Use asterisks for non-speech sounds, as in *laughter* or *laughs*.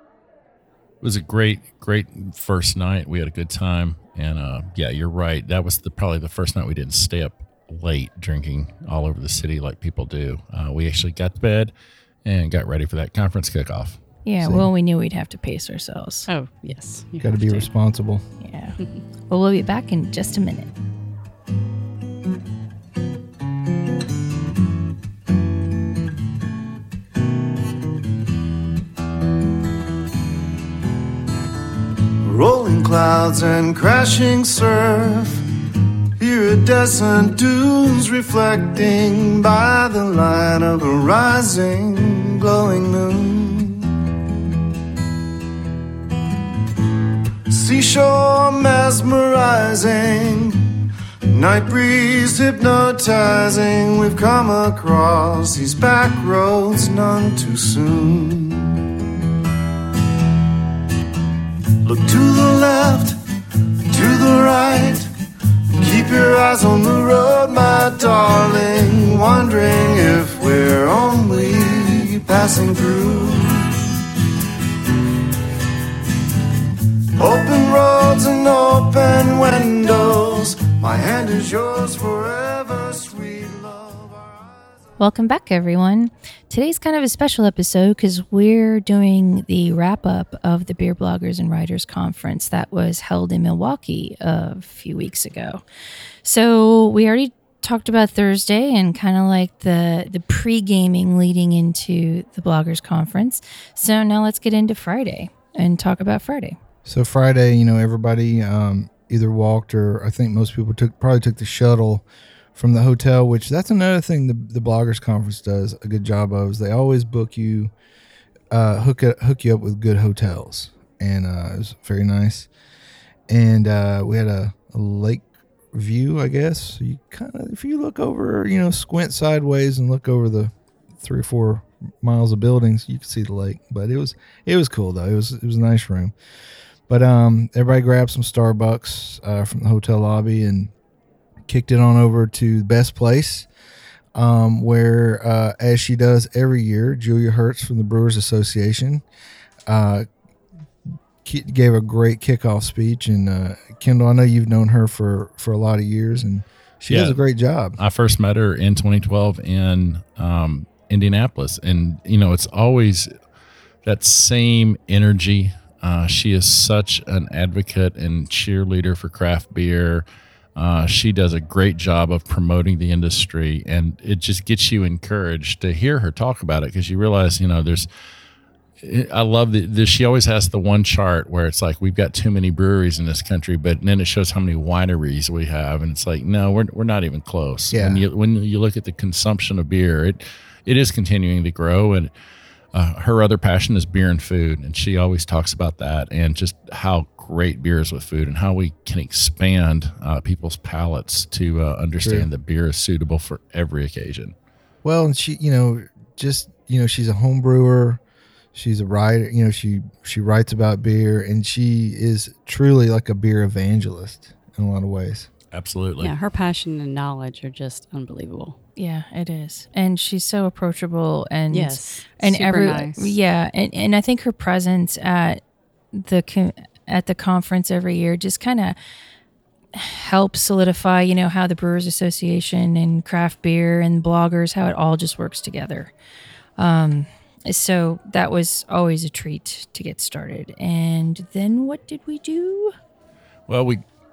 It was a great, great first night. We had a good time. And uh, yeah, you're right. That was the probably the first night we didn't stay up late drinking all over the city like people do. Uh, we actually got to bed and got ready for that conference kickoff. yeah, See. well, we knew we'd have to pace ourselves. Oh, yes. you Got to be responsible. Yeah. *laughs* well, we'll be back in just a minute. Rolling clouds and crashing surf. Iridescent dunes reflecting by the light of a rising, glowing moon. Seashore mesmerizing, night breeze hypnotizing. We've come across these back roads none too soon. Look to the eyes on the road, my darling. Wondering if we're only passing through. Open roads and open windows. My hand is yours forever, sweet love. Welcome back, everyone. Today's kind of a special episode because we're doing the wrap up of the Beer Bloggers and Writers Conference that was held in Milwaukee a few weeks ago. So we already talked about Thursday and kind of like the the pre gaming leading into the Bloggers Conference. So now let's get into Friday and talk about Friday. So Friday, you know, everybody um, either walked or I think most people took probably took the shuttle from the hotel. Which that's another thing the the bloggers conference does a good job of is they always book you, uh, hook it, hook you up with good hotels, and uh, it was very nice. And uh, we had a, a lake view, I guess. You kind of if you look over, you know, squint sideways and look over the three or four miles of buildings, you can see the lake. But it was it was cool though. It was it was a nice room. But um, everybody grabbed some Starbucks uh, from the hotel lobby and kicked it on over to the best place, um, where uh, as she does every year, Julia Herz from the Brewers Association uh, gave a great kickoff speech. And uh, Kendall, I know you've known her for for a lot of years, and she does a great job. I first met her in 2012 in um, Indianapolis, and you know it's always that same energy. Uh, she is such an advocate and cheerleader for craft beer. Uh, she does a great job of promoting the industry, and it just gets you encouraged to hear her talk about it because you realize, you know, there's I love that she always has the one chart where it's like we've got too many breweries in this country, but then it shows how many wineries we have, and it's like no, we're we're not even close. Yeah. When you when you look at the consumption of beer, it it is continuing to grow, and uh, her other passion is beer and food, and she always talks about that and just how great beer is with food and how we can expand uh, people's palates to uh, understand True. that beer is suitable for every occasion. Well, and she, you know, just you know, she's a home brewer. She's a writer. You know, she she writes about beer, and she is truly like a beer evangelist in a lot of ways. Absolutely. Yeah, her passion and knowledge are just unbelievable. Yeah, it is. And she's so approachable and Yes, and super every nice. yeah, and and I think her presence at the con- at the conference every year just kind of helps solidify, you know, how the Brewers Association and craft beer and bloggers how it all just works together. Um so that was always a treat to get started. And then what did we do? Well, we